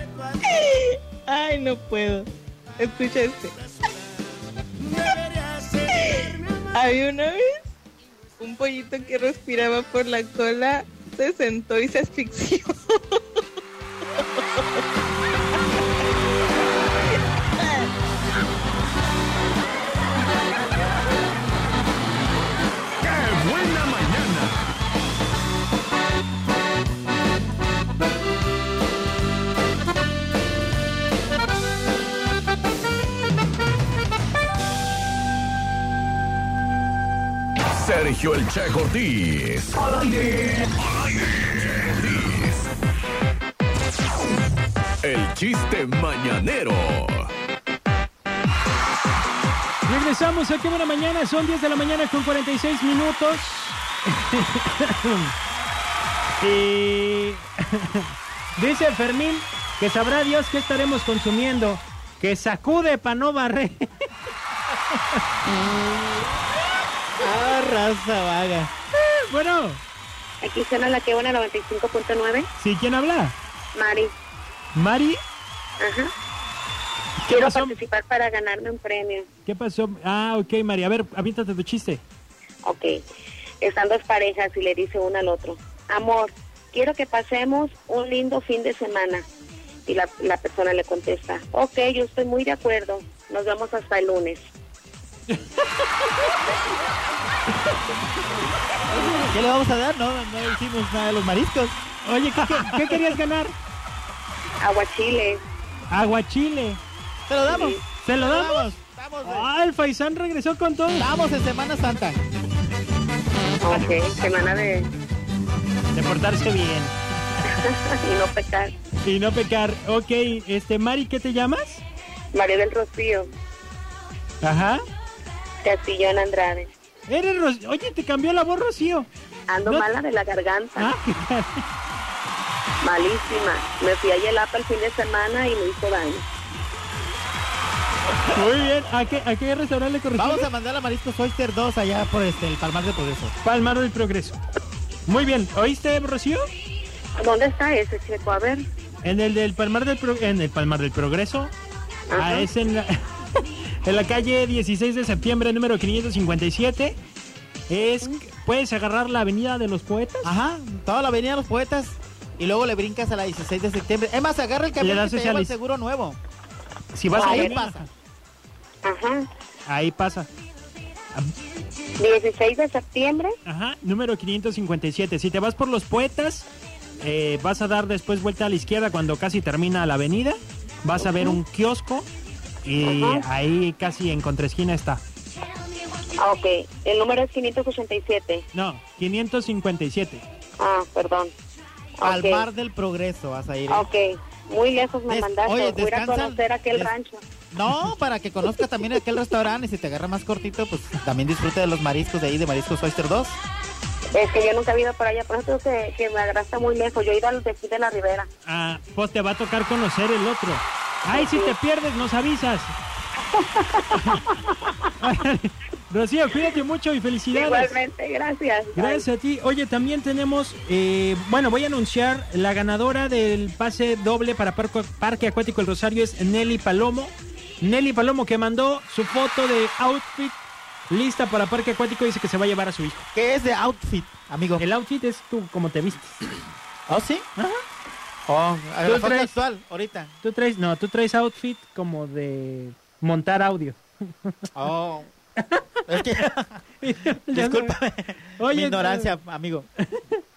Ay, no puedo. Escucha este. Había una vez un pollito que respiraba por la cola, se sentó y se asfixió. ¡Qué buena mañana! Sergio el Che Ortiz. Al aire. Al aire. El chiste mañanero. Regresamos a Qué Buena Mañana, son 10 de la mañana con 46 minutos. y dice Fermín que sabrá Dios qué estaremos consumiendo, que sacude pa' no barrer. ah, raza vaga. Bueno, Aquí suena la que buena 95.9. ¿sí quién habla? Mari, Mari, ajá. ¿qué Quiero pasó? participar para ganarme un premio. ¿Qué pasó? Ah, ok, Mari, a ver, aviéntate tu chiste. Ok. Están dos parejas y le dice uno al otro, amor, quiero que pasemos un lindo fin de semana. Y la, la persona le contesta, ok, yo estoy muy de acuerdo, nos vemos hasta el lunes. ¿Qué le vamos a dar? No, no hicimos nada de los mariscos. Oye, ¿qué- qué- qué querías ganar? Aguachile. Aguachile. Te lo damos. ¿Se lo Te lo damos? Vamos, güey. Ah, el Faisán regresó con todo. Vamos en Semana Santa. Ok, semana de... De portarse bien. y no pecar. Y no pecar. Ok, este, Mari, ¿qué te llamas? María del Rocío, Ajá. Castillón Andrade. Eres Ro- Oye, te cambió la voz, Rocío. Ando No- mala de la garganta, Ah, qué car- malísima. Me fui a Yelapa el fin de semana y me hizo daño. muy bien. ¿A qué, a qué restaurante le corresponde? Vamos a mandar a Mariscos Oyster 2 allá por este, el Palmar de Progreso. Palmar del Progreso. Muy bien. ¿Oíste, Rocío? ¿Dónde está ese checo? A ver. En el del Palmar del Pro- en el Palmar del Progreso. Ajá. Ah, es en la, en la calle 16 de septiembre, número 557. Es, puedes agarrar la avenida de los poetas. Ah, Ajá, toda la avenida de los poetas. Y luego le brincas a la 16 de septiembre. Es más, agarra el Le camión das que te ese lleva el Alice. seguro nuevo. Si vas a Ahí Yelapa, pasa. Ajá. Ahí pasa. 16 de septiembre. Ajá, número 557. Si te vas por los poetas, eh, vas a dar después vuelta a la izquierda cuando casi termina la avenida. Vas a ver un kiosco y Ajá. ahí casi en contraesquina está. Ah, ok. El número es 587. No, 557. Ah, perdón. Al Ok. Mar del Progreso vas a ir. ¿eh? Ok. Muy lejos me Des- mandaste. oye, Voy a ir a descansa- conocer aquel des- rancho. No, para que conozcas también aquel restaurante. Y si te agarra más cortito, pues también disfruta de los mariscos de ahí, de Mariscos Oyster 2. Es que yo nunca he ido por allá. Por eso que, que me agarraste muy lejos. Yo he ido a los de aquí de la Ribera. Ah, pues te va a tocar conocer el otro. Ay, si te pierdes, nos avisas. Rocío, cuídate mucho y felicidades. Igualmente, gracias. Gracias a ti. Oye, también tenemos, eh, bueno, voy a anunciar la ganadora del pase doble para Parco- Parque Acuático El Rosario es Nelly Palomo. Nelly Palomo que mandó su foto de outfit lista para Parque Acuático dice que se va a llevar a su hijo. ¿Qué es de outfit, amigo? El outfit es tú como te vistes. ¿Oh, sí? Ajá. Oh, a ver, ¿Tú la foto traes? actual, ahorita. Tú traes, no, tú traes outfit como de montar audio. Oh. Es que, discúlpame. Oye, mi ignorancia, amigo.